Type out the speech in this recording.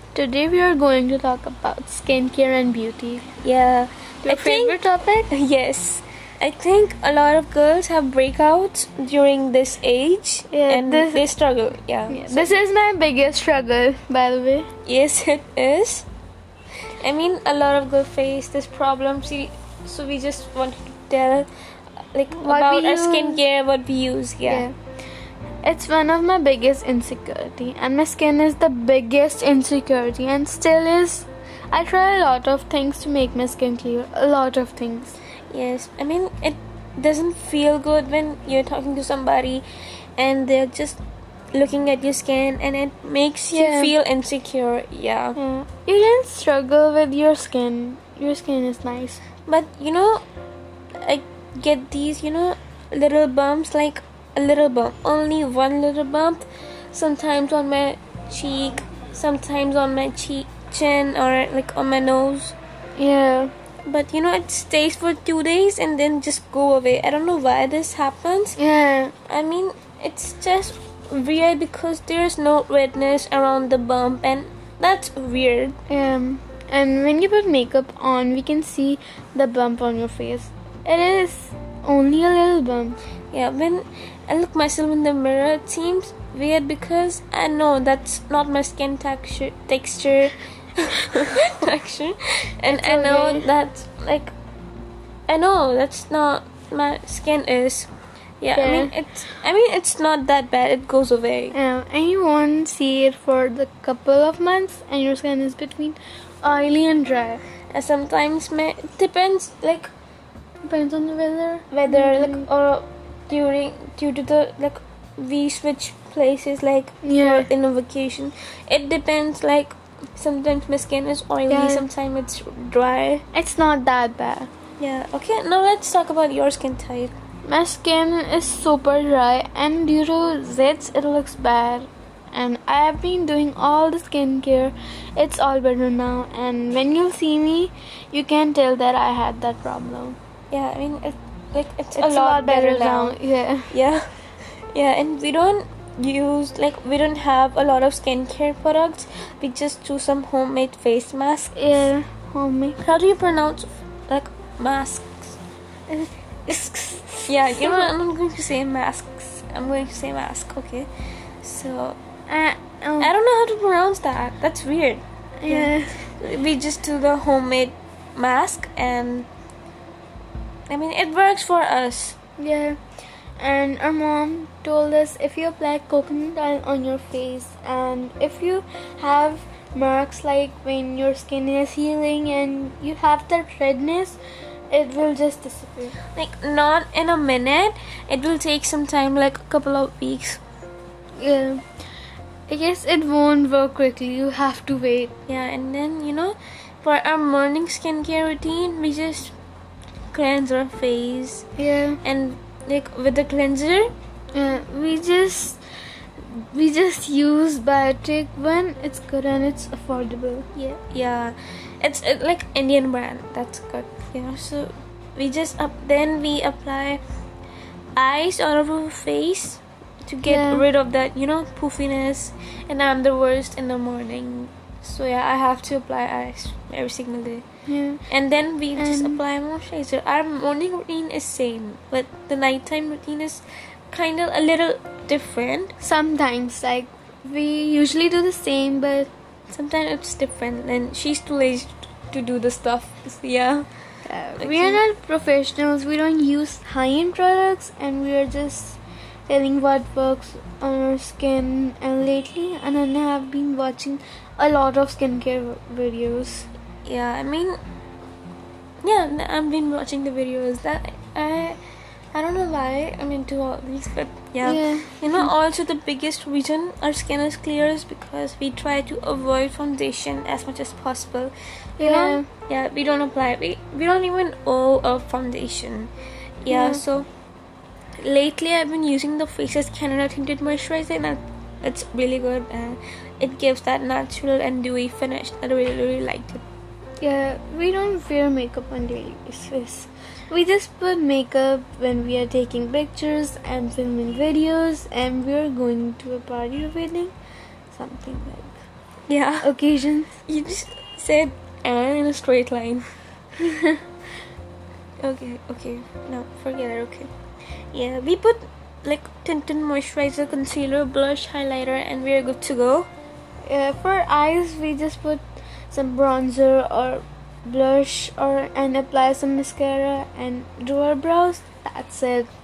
Today we are going to talk about skincare and beauty. Yeah, Your I favorite think topic? yes, I think a lot of girls have breakouts during this age, Yeah, and this- they struggle. Yeah, Yeah, this is my biggest struggle, by the way. yes, it is. I mean, a lot of girls face this problem. See, so we just wanted to tell, like, What about we our use. skincare, what we use. Yeah, It's one of my biggest insecurity and my skin is the biggest insecurity and still is. I try a lot of things to make my skin clear, a lot of things. yes. I mean, it doesn't feel good when you're talking to somebody, and they're just looking at your skin, and it makes Yeah. you feel insecure. Yeah. Yeah. You can struggle with your skin. Your skin is nice. But you know, I get these, you know, little bumps like a little bump, only one little bump, sometimes on my cheek, sometimes on my cheek, chin, or like on my nose. Yeah. But you know, it stays for two days and then just go away. I don't know why this happens. Yeah. I mean, it's just weird because there's no redness around the bump, and that's weird. Um, and when you put makeup on, we can see the bump on your face. It is only a little bump. Yeah, when I look myself in the mirror, it seems weird because I know that's not my skin texture. Texture, texture, and I know okay. that like I know that's not my skin is. Yeah, I mean Yeah. it's I mean it's not that bad. It goes away. Um, and you won't see it for the couple of months, and your skin is between oily and dry. And sometimes my it depends like Depends on the weather. whether like or during due to the like we switch places like Yeah. in a vacation. It depends. Like sometimes my skin is oily, Yeah. sometimes it's dry. It's not that bad. Yeah. Okay. Now let's talk about your skin type. My skin is super dry, and due to zits, it looks bad. And I have been doing all the skincare. It's all better now. And when you see me, you can tell that I had that problem. Yeah. I mean, it, like it's, It's a lot, better, now. Yeah. Yeah. Yeah. And we don't use like we don't have a lot of skincare products. We just do some homemade face masks. Yeah. Homie. How do you pronounce like masks? Yeah. You know, I'm not going to say masks. I'm going to say mask. Okay. So Uh, um, I don't know how to pronounce that. That's weird. Yeah. We just do the homemade mask, and I mean, it works for us. Yeah. And our mom told us if you apply coconut oil on your face and if you have marks like when your skin is healing and you have that redness, it will just disappear. Like, not in a minute, it will take some time, like a couple of weeks. Yeah. I guess it won't work quickly. You have to wait. Yeah, and then you know, for our morning skincare routine, we just cleanse our face, Yeah. and like with the cleanser, Uh, we just we just use biotic when it's good and it's affordable. Yeah, yeah. It's uh, like Indian brand. That's good. Yeah. So we just up then we apply ice all over our face to get Yeah. rid of that you know poofiness. And I'm the worst in the morning. So yeah, I have to apply ice every single day. Yeah. And then we just And- apply moisturizer. Our morning routine is same, but the nighttime routine is kind of a little different. Sometimes like we usually do the same but Sometimes it's different. And she's too lazy to- to do the stuff. Yeah. Uh, Like we are you- not professionals. We don't use high-end products, and we are just telling what works on our skin. And lately, Ananya have been watching a lot of skincare v- videos. yeah i mean yeah n- i've been watching the videos that i i don't know why i'm into all these but yeah, Yeah. you know also the biggest reason our skin is clear is because we try to avoid foundation as much as possible you know? yeah we don't apply we, we don't even owe a foundation yeah, Yeah. so lately i've been using the faces canada tinted moisturizer and I- it's really good and it gives that natural and dewy finish that i really really liked it Yeah, we don't wear makeup on daily basis. We just put makeup when we are taking pictures and filming videos and we are going to a party or wedding, something like Yeah. occasions. You just said and in a straight line. okay, okay. No, forget it, okay. Yeah, we put like tinted moisturizer, concealer, blush, highlighter, and we're good to go. Yeah, for eyes, we just put some bronzer or blush or and apply some mascara and do our brows. That's it.